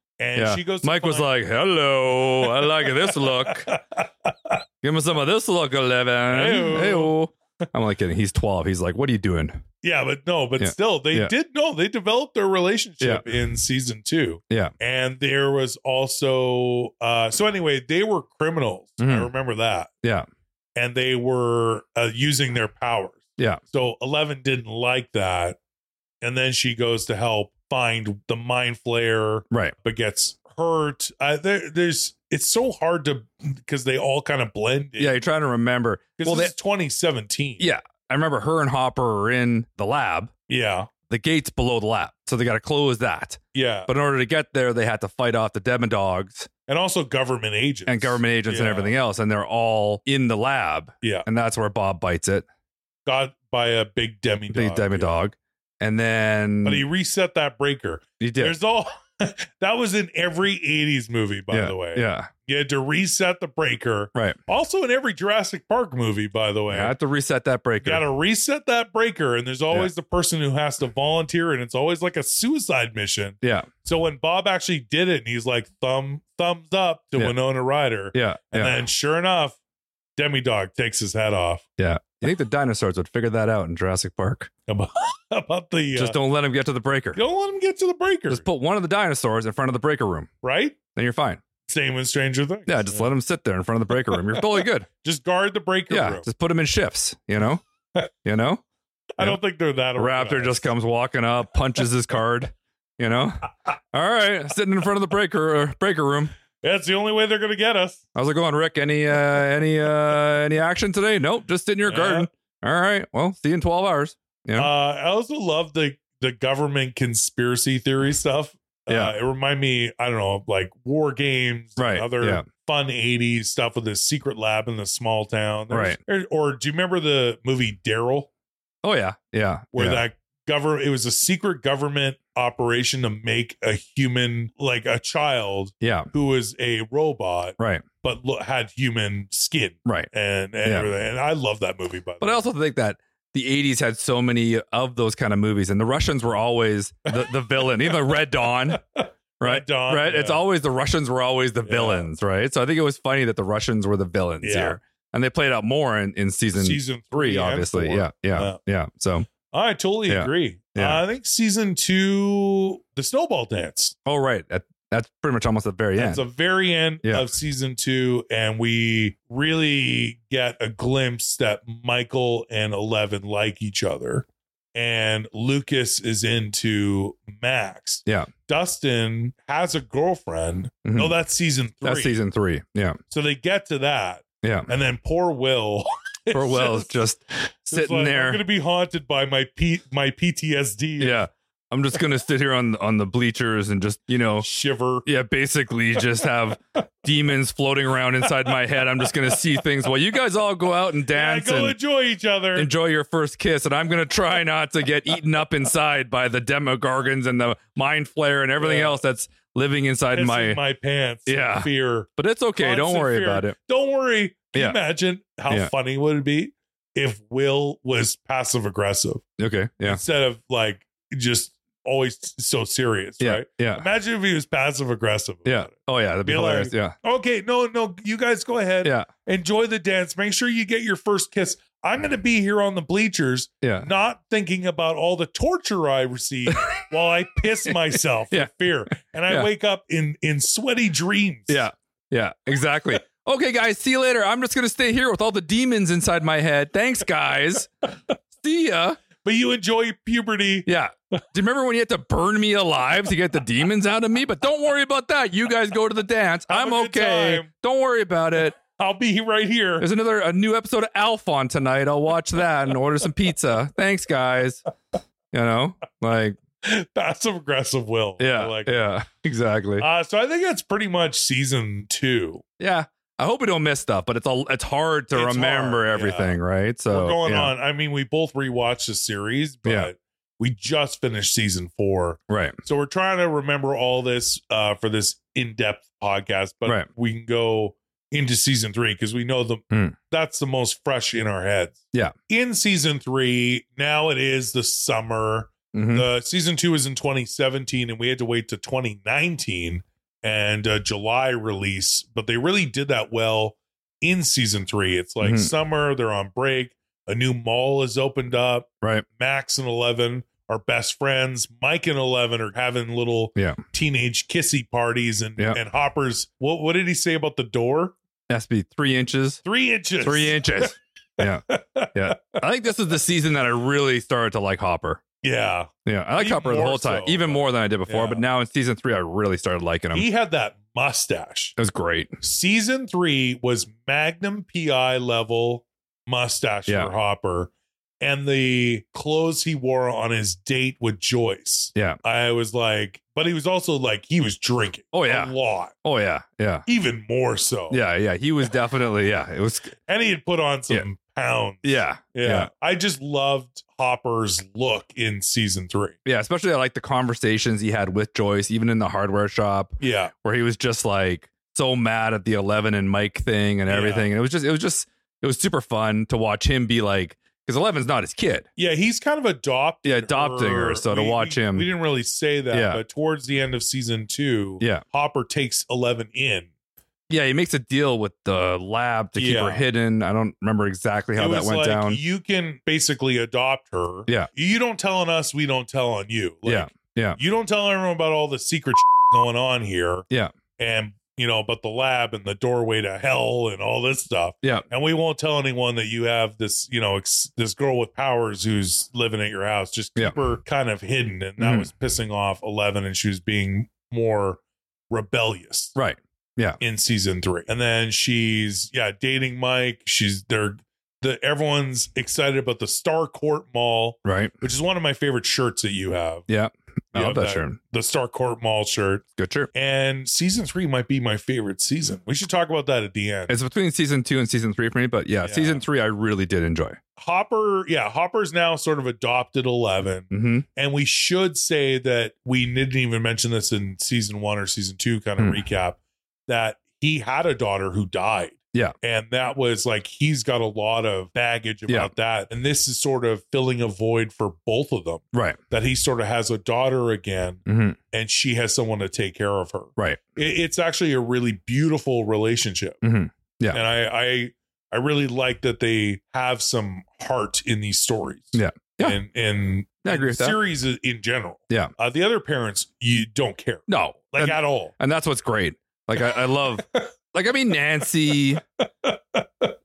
and yeah. she goes. to Mike was find- like, "Hello, I like this look. Give me some of this look, eleven. Heyo. Hey, I'm like kidding. He's twelve. He's like, "What are you doing?" yeah, but no, but Yeah. still, they Yeah. did no. They developed their relationship in season two. Yeah. and there was also uh so anyway, they were criminals. I Mhm. remember that. Yeah. and they were uh, using their powers. Yeah. So Eleven didn't like that, and then she goes to help find the mind flayer, Right. but gets hurt. Uh, there, there's it's so hard to because they all kind of blend. Yeah, you're trying to remember. Because Well, this they- is 2017. Yeah. I remember her and Hopper are in the lab. Yeah. The gate's below the lab, so they got to close that. Yeah. But in order to get there, they had to fight off the Demon Dogs and also government agents and government agents and Yeah. everything else, and they're all in the lab. Yeah. and that's where Bob bites it, Got by a big demi the dog. Demon Dog, and then But he reset that breaker. he did. There's all that was in every 80s movie, by yeah, the way. yeah, You had to reset the breaker. Right. Also in every Jurassic Park movie, by the way. I have to reset that breaker. You got to reset that breaker, and there's always the person who has to volunteer, and it's always like a suicide mission. yeah, So when Bob actually did it, and he's like thumb thumbs up to Yeah. Winona Ryder, yeah, and yeah. then sure enough, Demi Dog takes his head off you think the dinosaurs would figure that out in Jurassic Park? about, about the Just uh, don't let them get to the breaker. don't let him get to the breaker, Just put one of the dinosaurs in front of the breaker room. right? Then you're fine. Same with Stranger Things. Yeah, just let them sit there in front of the breaker room. You're totally good. just guard the breaker Yeah, room. just put them in shifts. You know, you know. I don't think they're that. A raptor organized. just comes walking up, punches his card. You know, all right, sitting in front of the breaker uh, breaker room. That's the only way they're gonna get us. How's it going, Rick? Any uh, any uh, any action today? Nope, just in your Yeah. garden. All right, well, see you in twelve hours. Yeah. Uh, I also love the the government conspiracy theory stuff. Yeah. uh, it remind me. I don't know, like war games, and Right, Other yeah. fun '80s stuff with the secret lab in the small town, Right. there- or do you remember the movie Daryl, Oh yeah, yeah. where yeah. that government? It was a secret government operation to make a human, like a child Yeah, who was a robot, right, but lo- had human skin right. and and Yeah. everything. And I love that movie, by the But I way. also think that the '80s had so many of those kind of movies, and the Russians were always the, the villain. Even Red Dawn, right? Red Dawn, right? It's yeah. always the Russians were always the Yeah. villains, right? So I think it was funny that the Russians were the villains Yeah. here, and they played out more in, in season, season three, and obviously. four. Yeah, yeah, Yeah. yeah, So, I totally Yeah. agree. Yeah. Uh, I think season two, the snowball dance. oh right, that, that's pretty much almost the very It's end. the very end Yeah. of season two, and we really get a glimpse that Michael and Eleven like each other, and Lucas is into Max. Yeah. Dustin has a girlfriend. Mhm. No, that's season three. That's season three. Yeah, So they get to that, yeah. and then poor Will. is Poor Will's just just sitting like, there. I'm gonna be haunted by my P- my PTSD. yeah, I'm just gonna sit here on on the bleachers and just you know Shiver. Yeah, basically just have demons floating around inside my head. I'm just gonna see things while you guys all go out and Yeah, dance go and enjoy each other. enjoy your first kiss, and I'm gonna try not to get eaten up inside by the demogorgons and the mind flare and everything Yeah. else that's living inside Pissing my, pants. Yeah. Fear. But it's okay. Don't constant worry fear. about it. Don't worry. Can you Yeah. imagine how Yeah. funny would it be if Will was passive aggressive Okay. Yeah. instead of like just always so serious, Yeah. right? Yeah. Imagine if he was passive aggressive. Yeah. Oh yeah. That'd be Be like- hilarious. yeah. Okay, no, no, you guys go ahead. Yeah. Enjoy the dance. Make sure you get your first kiss. I'm going to be here on the bleachers, Yeah. not thinking about all the torture I receive while I piss myself Yeah. in fear, and I Yeah. wake up in in sweaty dreams. Yeah. Yeah. Exactly. okay, guys. See you later. I'm just gonna stay here with all the demons inside my head. Thanks, guys. see ya. but you enjoy puberty. Yeah. Do you remember when you had to burn me alive to get the demons out of me? But don't worry about that. You guys go to the dance. Have I'm a good okay. time. Don't worry about it. I'll be right here. There's another a new episode of Alf on tonight. I'll watch that and order some pizza. Thanks, guys. You know, like Passive aggressive will. yeah, I like it. yeah, exactly. Uh, so I think that's pretty much season two. yeah, I hope we don't miss stuff, but it's all it's hard to It's remember hard, yeah. everything, right? So We're going yeah, on. I mean, we both rewatched the series, but Yeah. we just finished season four. right? So we're trying to remember all this uh, for this in-depth podcast, but Right. we can go into season three because we know the Hmm. that's the most fresh in our heads. Yeah. In season three, now it is the summer. Mhm. The season two is in 2017, and we had to wait to 2019 and uh, July release. But they really did that well in season three. It's like Mhm. summer; they're on break. A new mall is opened up. Right. Max and Eleven are best friends. Mike and Eleven are having little Yeah. teenage kissy parties, and Yeah. and Hopper's. What what did he say about the door? Has to be three inches. Three inches. Three inches. yeah, yeah. I think this is the season that I really started to like Hopper. Yeah, Yeah, I like Even Hopper the more whole time, so. even more than I did before. Yeah. But now in season three, I really started liking him. he had that mustache. it was great. season three was Magnum PI level mustache Yeah. for Hopper, and the clothes he wore on his date with Joyce. Yeah. I was like, but he was also like he was drinking. Oh, yeah. a lot, Oh yeah, yeah. even more so. Yeah, yeah, he was definitely yeah. It was and he had put on some pounds. yeah, yeah, yeah. I just loved Hopper's look in season three. yeah. Especially I like the conversations he had with Joyce, even in the hardware shop, Yeah, where he was just like so mad at the Eleven and Mike thing and Yeah. everything. And it was just, it was just, it was super fun to watch him be like, because Eleven's not his kid. yeah, he's kind of adopting, Yeah, adopting her, so to watch him- we didn't really say that, Yeah. but towards the end of season two, Yeah, Hopper takes Eleven in, yeah. He makes a deal with the lab to keep Yeah. her hidden. I don't remember exactly how It that was went like, down. You can basically adopt her. Yeah. You don't tell on us, we don't tell on you. Yeah, yeah. You don't tell everyone about all the secret going on here. Yeah. And you know, about the lab and the doorway to hell and all this stuff. Yeah. And we won't tell anyone that you have this, you know, ex- this girl with powers who's living at your house. Just keep Yeah. her kind of hidden. And that Mhm. was pissing off Eleven and she was being more rebellious right. in season three. And then she's yeah, dating Mike. She's they're the everyone's excited about the Star Court Mall, Right. which is one of my favorite shirts that you have. Yeah. I You love have that shirt. The Star Court Mall shirt. Good shirt. And season three might be my favorite season. We should talk about that at the end. It's between season two and season three for me, but yeah, Yeah. season three I really did enjoy. Hopper, yeah, Hopper's now sort of adopted eleven. Mm-hmm. And we should say that we didn't even mention this in season one or season two kind of Hmm. recap that he had a daughter who died. Yeah. And that was like, he's got a lot of baggage about Yeah. that. And this is sort of filling a void for both of them Right. that he sort of has a daughter again Mm-hmm. and she has someone to take care of her. Right. It- it's actually a really beautiful relationship. Mhm. Yeah. And I, I, I really like that they have some heart in these stories. Yeah. Yeah. And, and I agree with that. series i- in general. Yeah. Uh, the other parents, you don't care No, like and, at all. and that's what's great. Like I, I love, like I mean Nancy.